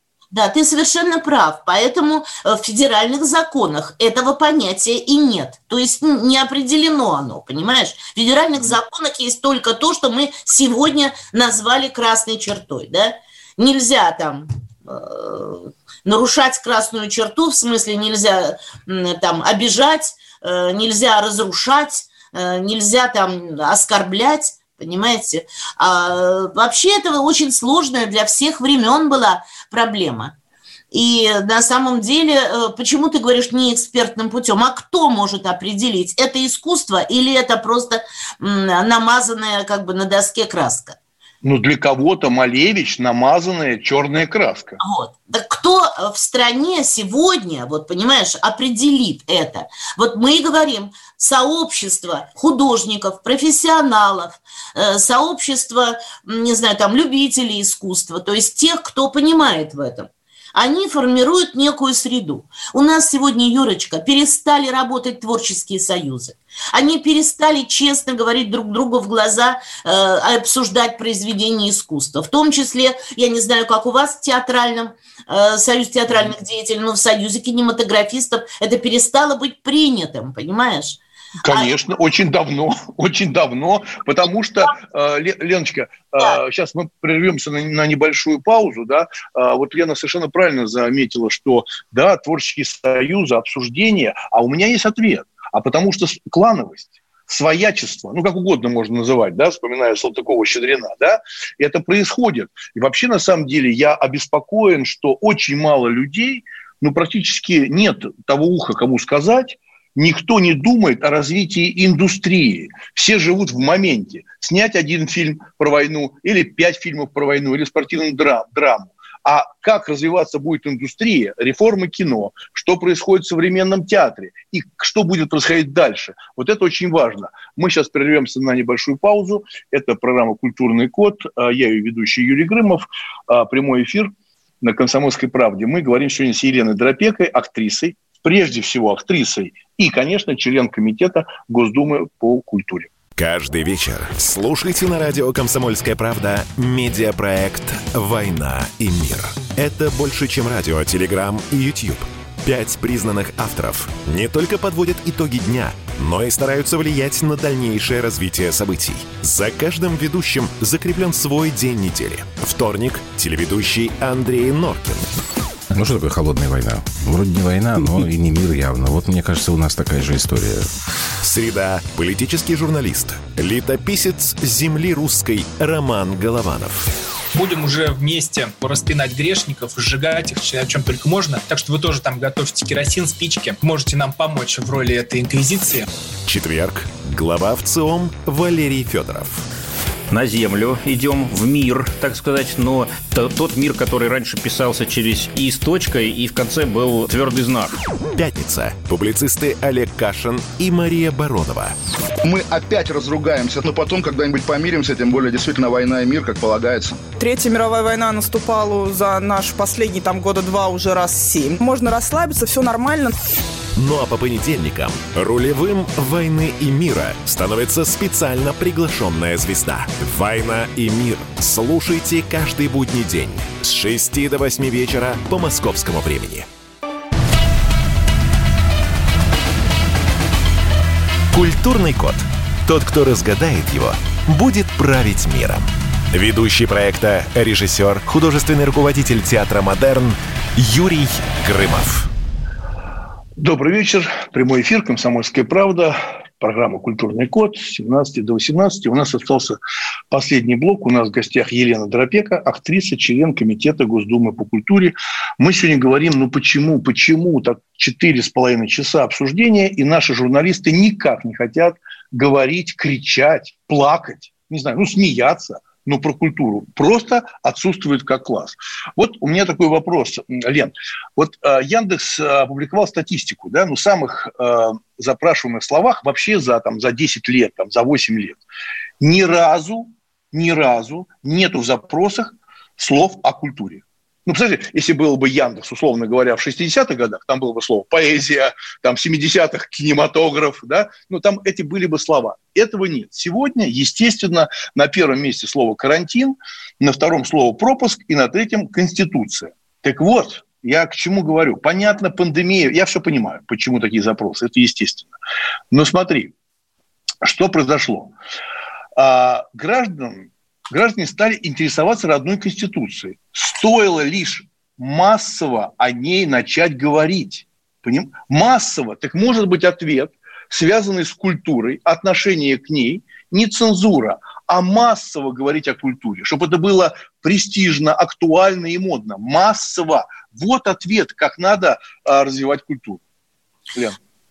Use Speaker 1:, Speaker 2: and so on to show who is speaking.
Speaker 1: Да, ты совершенно прав. Поэтому в федеральных законах этого понятия и нет. То есть не определено оно, понимаешь? В федеральных законах есть только то, что мы сегодня назвали красной чертой. Да? Нельзя там э, нарушать красную черту, в смысле нельзя э, там обижать, э, нельзя разрушать, э, нельзя там оскорблять понимаете? А, вообще это очень сложная для всех времен была проблема. И на самом деле, э, почему ты говоришь не экспертным путем? А кто может определить, это искусство или это просто намазанная как бы на доске краска?
Speaker 2: Ну, для кого-то Малевич намазанная черная краска.
Speaker 1: Вот. Так кто в стране сегодня, вот понимаешь, определит это? Вот мы и говорим, сообщество художников, профессионалов, э, сообщество, не знаю, там, любителей искусства, то есть тех, кто понимает в этом. Они формируют некую среду. У нас сегодня, Юрочка, перестали работать творческие союзы. Они перестали честно говорить друг другу в глаза, э, обсуждать произведения искусства. В том числе, я не знаю, как у вас в театральном, э, союз театральных деятелей, но в союзе кинематографистов это перестало быть принятым, понимаешь?
Speaker 2: Конечно, а... очень давно, очень давно, потому что, э, Леночка, э, сейчас мы прервемся на, на небольшую паузу, да, э, вот Лена совершенно правильно заметила, что, да, творческие союзы, обсуждения, а у меня есть ответ, а потому что клановость, своячество, ну, как угодно можно называть, да, вспоминая Салтыкова-Щедрина, да, это происходит. И вообще, на самом деле, я обеспокоен, что очень мало людей, ну, практически нет того уха, кому сказать, Никто не думает о развитии индустрии. Все живут в моменте. Снять один фильм про войну, или пять фильмов про войну, или спортивную драм, драму. А как развиваться будет индустрия, реформы кино, что происходит в современном театре и что будет происходить дальше. Вот это очень важно. Мы сейчас прервемся на небольшую паузу. Это программа «Культурный код». А, я ее ведущий Юрий Грымов. А, прямой эфир на «Комсомольской правде». Мы говорим сегодня с Еленой Дропекой, актрисой, прежде всего актрисой и, конечно, член комитета Госдумы по культуре.
Speaker 3: Каждый вечер слушайте на радио «Комсомольская правда» медиапроект «Война и мир». Это больше, чем радио, телеграм и YouTube. Пять признанных авторов не только подводят итоги дня, но и стараются влиять на дальнейшее развитие событий. За каждым ведущим закреплен свой день недели. Вторник – телеведущий Андрей Норкин.
Speaker 4: Ну что такое холодная война? Вроде не война, но и не мир явно. Вот мне кажется, у нас такая же история.
Speaker 3: Среда. Политический журналист. Летописец земли русской Роман Голованов.
Speaker 5: Будем уже вместе распинать грешников, сжигать их, о чем только можно. Так что вы тоже там готовьте керосин, спички. Можете нам помочь в роли этой инквизиции.
Speaker 3: Четверг. Глава ВЦИОМ Валерий Федоров
Speaker 6: на Землю, идем в мир, так сказать, но тот мир, который раньше писался через «и» с точкой, и в конце был твердый знак.
Speaker 3: Пятница. Публицисты Олег Кашин и Мария Баронова.
Speaker 7: Мы опять разругаемся, но потом когда-нибудь помиримся, тем более действительно война и мир, как полагается.
Speaker 8: Третья мировая война наступала за наш последний там года два уже раз семь. Можно расслабиться, все нормально.
Speaker 3: Ну а по понедельникам рулевым «Войны и мира» становится специально приглашенная звезда. «Война и мир». Слушайте каждый будний день с 6 до 8 вечера по московскому времени. Культурный код. Тот, кто разгадает его, будет править миром. Ведущий проекта, режиссер, художественный руководитель театра «Модерн» Юрий Грымов.
Speaker 2: Добрый вечер. Прямой эфир «Комсомольская правда». Программа «Культурный код» с 17 до 18. У нас остался последний блок. У нас в гостях Елена Дропека, актриса, член Комитета Госдумы по культуре. Мы сегодня говорим, ну почему, почему так четыре с половиной часа обсуждения, и наши журналисты никак не хотят говорить, кричать, плакать, не знаю, ну смеяться – но про культуру просто отсутствует как класс. Вот у меня такой вопрос, Лен. Вот э, Яндекс опубликовал статистику, да, ну, самых э, запрашиваемых словах вообще за, там, за 10 лет, там, за 8 лет. Ни разу, ни разу нету в запросах слов о культуре. Ну, представляете, если было бы Яндекс, условно говоря, в 60-х годах, там было бы слово поэзия, там в 70-х кинематограф, да, ну, там эти были бы слова. Этого нет. Сегодня, естественно, на первом месте слово карантин, на втором слово пропуск и на третьем конституция. Так вот, я к чему говорю? Понятно, пандемия, я все понимаю, почему такие запросы, это естественно. Но смотри, что произошло. А, граждан граждане стали интересоваться родной Конституцией. Стоило лишь массово о ней начать говорить. Поним? Массово. Так может быть ответ, связанный с культурой, отношение к ней, не цензура, а массово говорить о культуре, чтобы это было престижно, актуально и модно. Массово. Вот ответ, как надо а, развивать культуру.
Speaker 5: Лен.